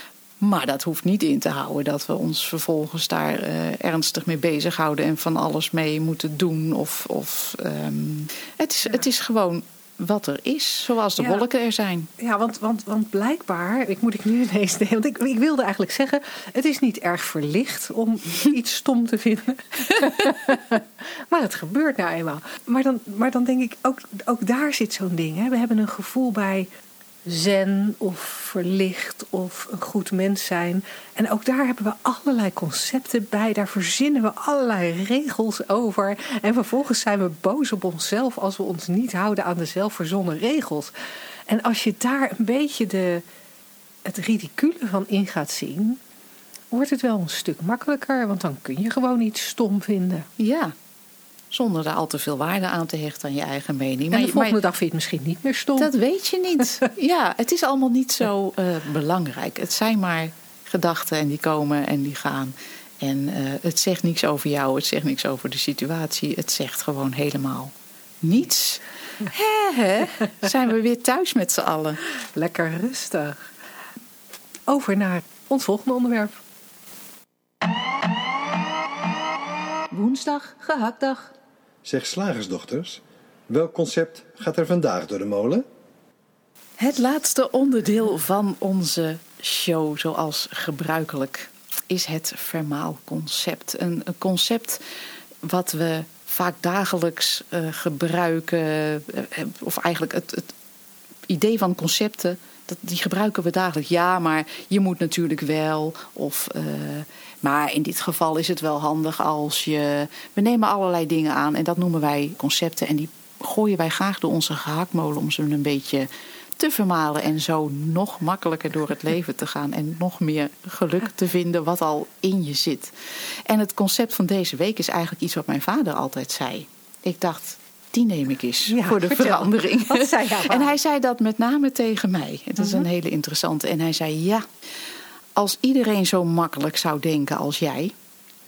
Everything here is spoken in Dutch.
Maar dat hoeft niet in te houden dat we ons vervolgens daar uh, ernstig mee bezighouden en van alles mee moeten doen. Of, of um, het, is, ja. het is gewoon wat er is, zoals de ja. wolken er zijn. Ja, want, want, want blijkbaar, ik moet ik nu ineens denken, want ik, ik wilde eigenlijk zeggen, het is niet erg verlicht om iets stom te vinden. maar het gebeurt nou eenmaal. Maar dan, maar dan denk ik, ook, ook daar zit zo'n ding. Hè? We hebben een gevoel bij zen of verlicht of een goed mens zijn. En ook daar hebben we allerlei concepten bij. Daar verzinnen we allerlei regels over. En vervolgens zijn we boos op onszelf als we ons niet houden aan de zelfverzonnen regels. En als je daar een beetje de, het ridicule van in gaat zien, wordt het wel een stuk makkelijker. Want dan kun je gewoon iets stom vinden. Ja, zonder daar al te veel waarde aan te hechten aan je eigen mening. En de volgende maar, dag vind je het misschien niet meer stom. Dat weet je niet. ja, het is allemaal niet zo uh, belangrijk. Het zijn maar gedachten en die komen en die gaan. En uh, het zegt niks over jou, het zegt niks over de situatie. Het zegt gewoon helemaal niets. Hè, hè? Zijn we weer thuis met z'n allen. Lekker rustig. Over naar ons volgende onderwerp. Woensdag, gehaktdag. Zeg slagersdochters, welk concept gaat er vandaag door de molen? Het laatste onderdeel van onze show, zoals gebruikelijk, is het vermaalconcept. Een, concept wat we vaak dagelijks uh, gebruiken. Uh, of eigenlijk het, het, idee van concepten, dat, die gebruiken we dagelijks. Ja, maar je moet natuurlijk wel. Of, uh, maar in dit geval is het wel handig als je. We nemen allerlei dingen aan en dat noemen wij concepten. En die gooien wij graag door onze gehaktmolen om ze een beetje te vermalen en zo nog makkelijker door het leven te gaan en nog meer geluk te vinden wat al in je zit. En het concept van deze week is eigenlijk iets wat mijn vader altijd zei. Ik dacht, die neem ik eens voor de verandering. En hij zei dat met name tegen mij. Het is een mhm. hele interessante. En hij zei: Ja, als iedereen zo makkelijk zou denken als jij,